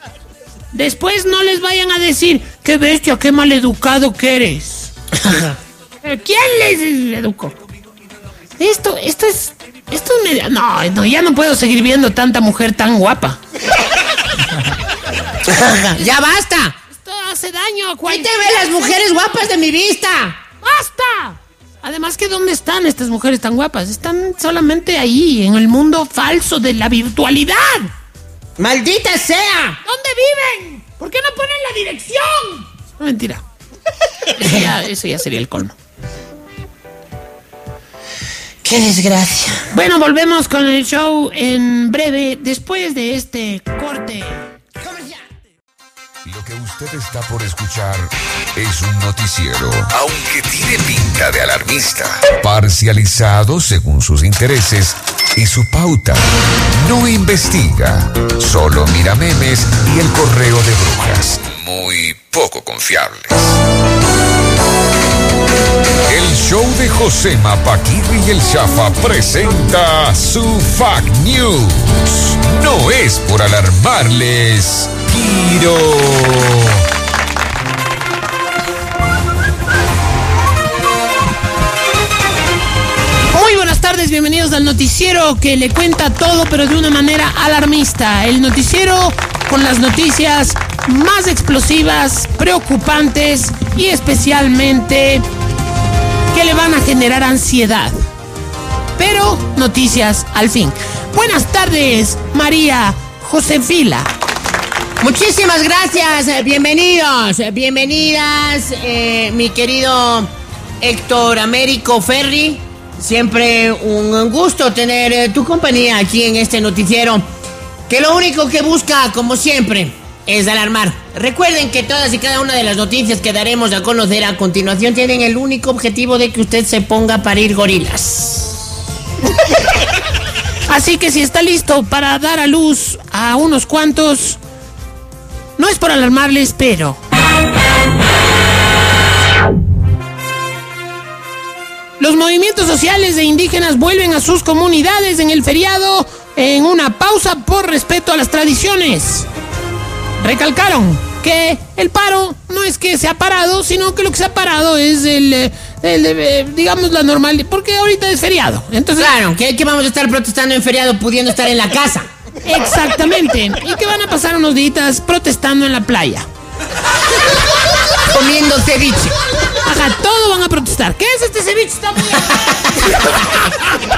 Después no les vayan a decir, qué bestia, qué maleducado que eres. ¿Pero ¿Quién les educó? Esto, esto es... Esto es medio- No, no, ya no puedo seguir viendo tanta mujer tan guapa. ¡Ya basta! Esto hace daño a ¡Ahí te cualquier... ven las mujeres guapas de mi vista! ¡Basta! Además que ¿dónde están estas mujeres tan guapas? Están solamente ahí, en el mundo falso de la virtualidad. ¡Maldita sea! ¿Dónde viven? ¿Por qué no ponen la dirección? No, mentira. Eso ya, eso ya sería el colmo. ¡Qué desgracia! Bueno, volvemos con el show en breve, después de este corte. Lo que usted está por escuchar es un noticiero, aunque tiene pinta de alarmista, parcializado según sus intereses y su pauta. No investiga, solo mira memes y el correo de brujas, muy poco confiables. El show de Josema Paquirri y el Chafa presenta su Fact News. No es por alarmarles, tiro. Muy buenas tardes, bienvenidos al noticiero que le cuenta todo, pero de una manera alarmista. El noticiero con las noticias más explosivas, preocupantes y especialmente que le van a generar ansiedad. Pero noticias al fin. Buenas tardes, María Josefila. Muchísimas gracias, eh, bienvenidos, eh, bienvenidas, eh, mi querido Héctor Américo Ferri. Siempre un gusto tener eh, tu compañía aquí en este noticiero, que lo único que busca, como siempre, es alarmar. Recuerden que todas y cada una de las noticias que daremos a conocer a continuación tienen el único objetivo de que usted se ponga a parir gorilas. Así que si está listo para dar a luz a unos cuantos, no es por alarmarles, pero... Los movimientos sociales de indígenas vuelven a sus comunidades en el feriado en una pausa por respeto a las tradiciones. Recalcaron que el paro no es que se ha parado, sino que lo que se ha parado es el, eh, el, eh, digamos, la normalidad, porque ahorita es feriado. Entonces, Claro, que, que vamos a estar protestando en feriado pudiendo estar en la casa. Exactamente. Y que van a pasar unos días protestando en la playa. Comiendo ceviche. Ajá, todo van a protestar. ¿Qué es este ceviche? Está muy-